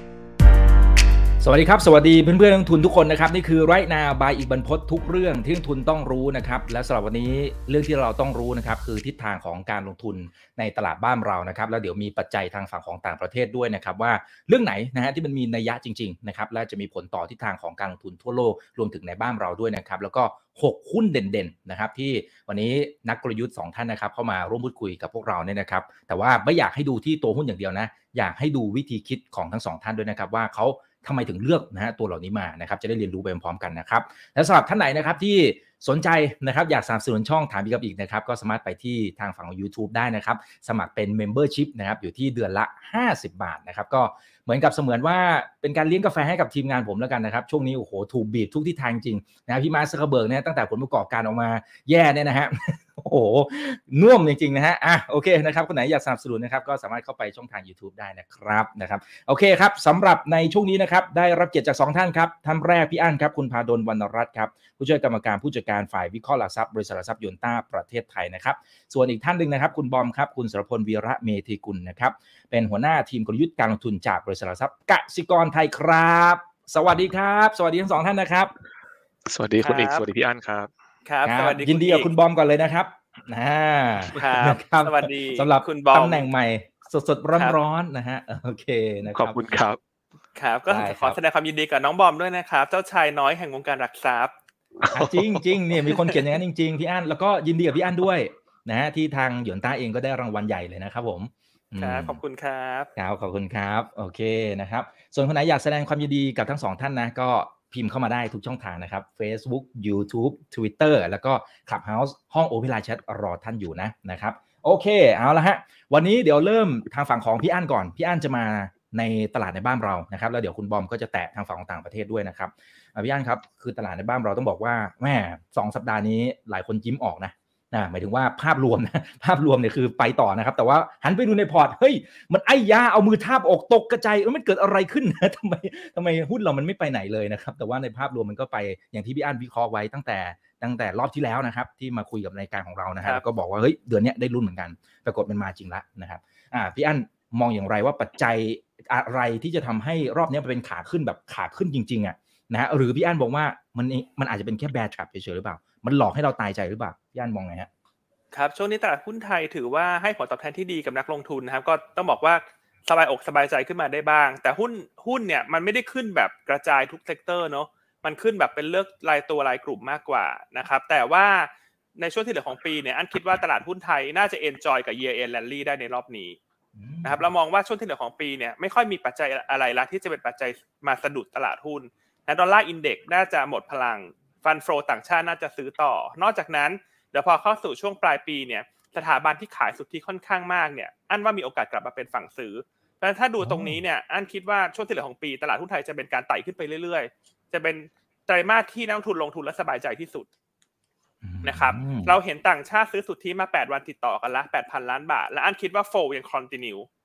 สวัสดีครับ สวัสดีเพื่อนๆนักทุนทุกคนนะครับ นี่คือไรนาบายอีกบรรพททุกเรื่องที่นักทุนต้องรู้นะครับ และสำหรับวันนี้เรื่องที่เราต้องรู้นะครับคือทิศทางของการลงทุนในตลาดบ้านเรานะครับ แล้วเดี๋ยวมีปัจจัยทางฝั่งของต่างประเทศด้วยนะครับ ว่าเรื่องไหนนะฮะที่มันมีนัยยะจริงๆนะครับและจะมีผลต่อทิศทางของการลงทุนทั่วโลกรวมถึงในบ้านเราด้วยนะครับ แล้วก็ 6 หุ้นเด่นๆนะครับที่วันนี้นักกลยุทธ์ 2 ท่านนะครับเข้ามาร่วมพูดคุยกับพวกเราเนี่ยนะครับ แต่ว่าไม่อยากให้ดูที่ตัวหุ้นอย่างเดียวนะ อยากให้ดูวิธีคิดของทั้งสองท่านด้วยนะครับว่าเขา ทำไมถึงเลือกนะฮะตัวเหล่านี้มานะครับจะได้เรียนรู้ไปพร้อมๆกันนะครับและสำหรับท่านไหนนะครับที่สนใจนะครับอยากสนับสนุนช่องถามพี่กับอีกนะครับก็สามารถไปที่ทางฝั่งของ YouTube ได้นะครับ สมัครเป็น Membership นะครับอยู่ที่เดือนละ 50 บาทนะครับก็ เหมือนกับเสมือนว่าเป็นการเลี้ยงกาแฟให้กับทีมงานผมแล้วกันนะครับ ช่วงนี้โอ้โหถูกบีบทุกที่ทางจริงนะพี่มาร์คซักเคอร์เบิร์กเนี่ยตั้งแต่ผลประกอบการออกมาแย่เนี่ยนะฮะโอ้โหน่วมจริงๆนะฮะอะโอเคนะครับคนไหนอยากสนับสนุนนะครับก็สามารถเข้าไปช่องทาง YouTube ได้นะครับนะครับโอเคครับสำหรับในช่วงนี้นะครับได้รับเกียรติจาก 2 ท่านครับท่านแรกพี่อั้นครับคุณพาดลวรรณรัตน์ครับผู้ช่วยกรรมการผู้จัดการฝ่ายวิเคราะห์หลักทรัพย์บริษัทหลักทรัพย์ยนต้าประเทศไทยนะครับส่วนอีกท่านหนึ่งนะครับคุณบอมครับคุณสรพลวีระเมธีกุลนะครับเป็นหัวหน้าทีมกลยุทธ์การลงทุนจากบริษัทหลักทรัพย์กสิกรไทยครับ สวัสดีครับ สวัสดีทั้งสองท่านนะครับ สวัสดีคุณครับเอกสวัสดีพี่อั้นครับครับครับสวัสดียินดีกับอีคุณบอมก่อนเลยนะครับอ่าครับนะครับสวัสดีสำหรับคุณบอมตำแหน่งใหม่ สดๆร้อนๆนะฮะโอเคนะคขรัอบคุณครับครับก็ได้ครับขอแสดงความยินดีกับน้องบอมด้วยนะครับ เจ้าชายน้อยแห่งวงการหลักทรัพย์อะจริงจริงเนี่ยมีคนเขียนอย่างนั้นจริงๆพี่อั้นแล้วก็ยินดีกับพี่อั้นด้วยนะฮะที่ทางหยวนต้าเองก็ได้รางวัลใหญ่เลยนะครับผม ครับมขอบคุณครับครับขอบคุณครับ โอเคนะครับ ส่วนคนไหนอยากแสดงความยินดีกับทั้งสองท่านนะ ก็พิมพ์เข้ามาได้ทุกช่องทางนะครับ Facebook YouTube Twitter แล้วก็ Clubhouse ห้อง Open Line Chat รอท่านอยู่นะนะครับ โอเค เอาละฮะ วันนี้เดี๋ยวเริ่มทางฝั่งของพี่อั้นก่อน พี่อั้นจะมาในตลาดในบ้านเรานะครับ แล้วเดี๋ยวคุณบอมก็จะแตะทางฝั่งของต่างประเทศด้วยนะครับอะพี่อั้นครับ คือตลาดในบ้านเราต้องบอกว่าแม่สองสัปดาห์นี้หลายคนยิ้มออกนะ นะหมายถึงว่าภาพรวมนะภาพรวมเนี่ยคือไปต่อนะครับ แต่ว่าหันไปดูในพอร์ตเฮ้ยมันไอ้ยาเอามือทาบอกตกกระจายเอ้ยมันเกิดอะไรขึ้นนะทำไมทำไมหุ้นเรามันไม่ไปไหนเลยนะครับ แต่ว่าในภาพรวมมันก็ไปอย่างที่พี่อั้นวิเคราะห์ไว้ตั้งแต่ตั้งแต่รอบที่แล้วนะครับ ที่มาคุยกับรายการของเรานะฮะครับแล้วก็บอกว่าเฮ้ยเดือนเนี้ยได้รุ่นเหมือนกัน ปรากฏมันมาจริงละนะครับอ่าพี่อั้นมองอย่างไรว่าปัจจัยอะไรที่จะทำให้รอบเนี้ยมันเป็นขาขึ้นแบบขาขึ้นจริงๆอะ นะฮะหรือพี่อั้นบอกว่ามันมันอาจจะเป็นแค่แบร์ทรัพเฉยๆหรือเปล่า มันหลอกให้เราตายใจหรือเปล่าพี่อั้นมองไงฮะครับช่วงนี้ตลาดหุ้นไทยถือว่าให้ผลตอบแทนที่ดีกับนักลงทุนนะครับ ก็ต้องบอกว่าสบายอกสบายใจขึ้นมาได้บ้าง แต่หุ้นหุ้นเนี่ยมันไม่ได้ขึ้นแบบกระจายทุกเซกเตอร์เนาะมันขึ้นแบบเป็นเลือกรายตัวรายกลุ่มมากกว่านะครับแต่ว่าในช่วงที่เหลือของปีเนี่ยอันคิดว่าตลาดหุ้นไทยน่าจะ enjoy กับ year end rally ได้ในรอบนี้นะครับเรามองว่าช่วงที่เหลือของปีเนี่ยไม่ค่อยมีปัจจัยอะไรละที่จะเป็นปัจจัยมาสะดุดตลาดหุ้น นะดอลลาร์อินเด็กน่าจะหมดพลังฟันโฟต่างชาติน่าจะซื้อต่อ นอกจากนั้นเดี๋ยวพอเข้าสู่ช่วงปลายปีเนี่ยสถาบันที่ขายสุทธิค่อนข้างมากเนี่ยอันว่ามีโอกาสกลับมาเป็นฝั่งซื้อเพราะฉะนั้นถ้าดูตรงนี้เนี่ยอันคิดว่าช่วงที่เหลือของปีตลาดหุ้นไทยจะเป็นการไต่ขึ้นไปเรื่อย ๆ จะเป็นไตรมาสที่นักลงทุนลงทุนและสบายใจที่สุดนะครับอืมเราเห็นต่างชาติซื้อสุทธิมา 8 วันติดต่อกันละ 8,000 ล้านบาท และอันคิดว่าโฟยังคอนติเนีย